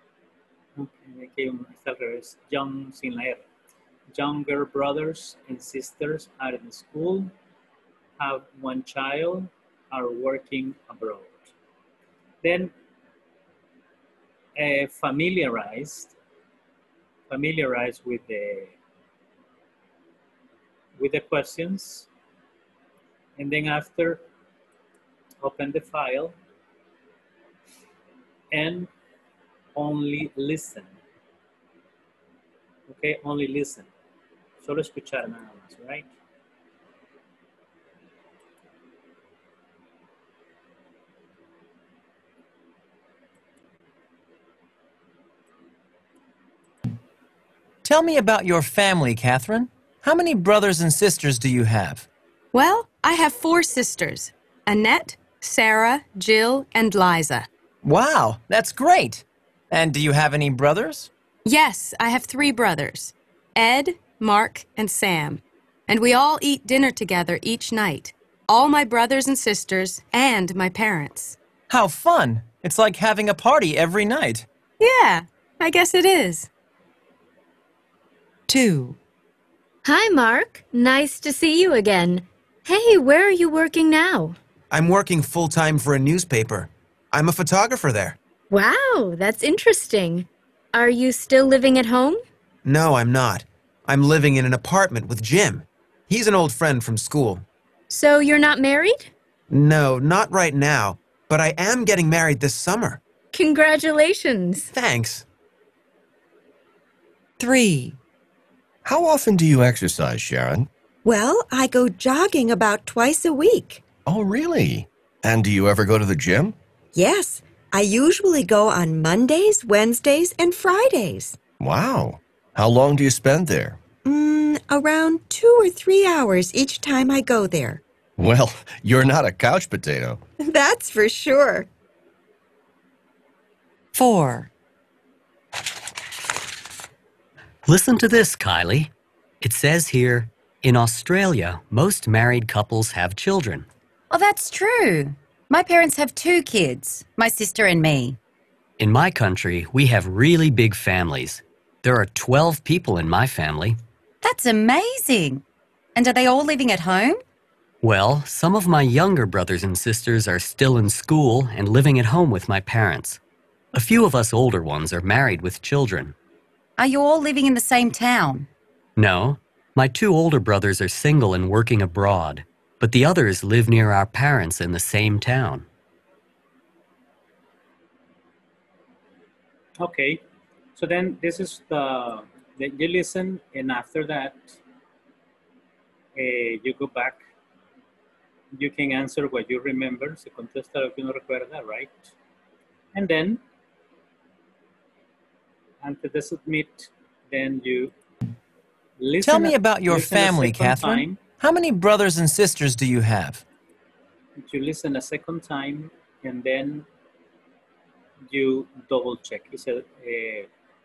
young sin younger brothers and sisters are in school, have one child, are working abroad. Then uh, familiarized, familiarized with the with the questions, and then after open the file and only listen. Okay, only listen. Solo escuchar nada más, right? Tell me about your family, Catherine. How many brothers and sisters do you have? Well, I have four sisters Annette, Sarah, Jill, and Liza. Wow, that's great. And do you have any brothers? Yes, I have three brothers Ed, Mark, and Sam. And we all eat dinner together each night. All my brothers and sisters, and my parents. How fun! It's like having a party every night. Yeah, I guess it is. 2. Hi, Mark. Nice to see you again. Hey, where are you working now? I'm working full time for a newspaper. I'm a photographer there. Wow, that's interesting. Are you still living at home? No, I'm not. I'm living in an apartment with Jim. He's an old friend from school. So you're not married? No, not right now, but I am getting married this summer. Congratulations. Thanks. 3. How often do you exercise, Sharon? Well, I go jogging about twice a week. Oh, really? And do you ever go to the gym? Yes, I usually go on Mondays, Wednesdays, and Fridays. Wow. How long do you spend there? Mm, around two or three hours each time I go there. Well, you're not a couch potato. That's for sure. 4. Listen to this, Kylie. It says here In Australia, most married couples have children. Oh, that's true. My parents have two kids, my sister and me. In my country, we have really big families. There are 12 people in my family. That's amazing. And are they all living at home? Well, some of my younger brothers and sisters are still in school and living at home with my parents. A few of us older ones are married with children. Are you all living in the same town? No, my two older brothers are single and working abroad, but the others live near our parents in the same town. Okay, so then this is the, the you listen, and after that, uh, you go back. You can answer what you remember. Se contesta lo que uno recuerda, right? And then, antes de submit, then you listen. Tell me about your family, Catherine. time. How many brothers and sisters do you have? you listen a second time and then you double check se, eh,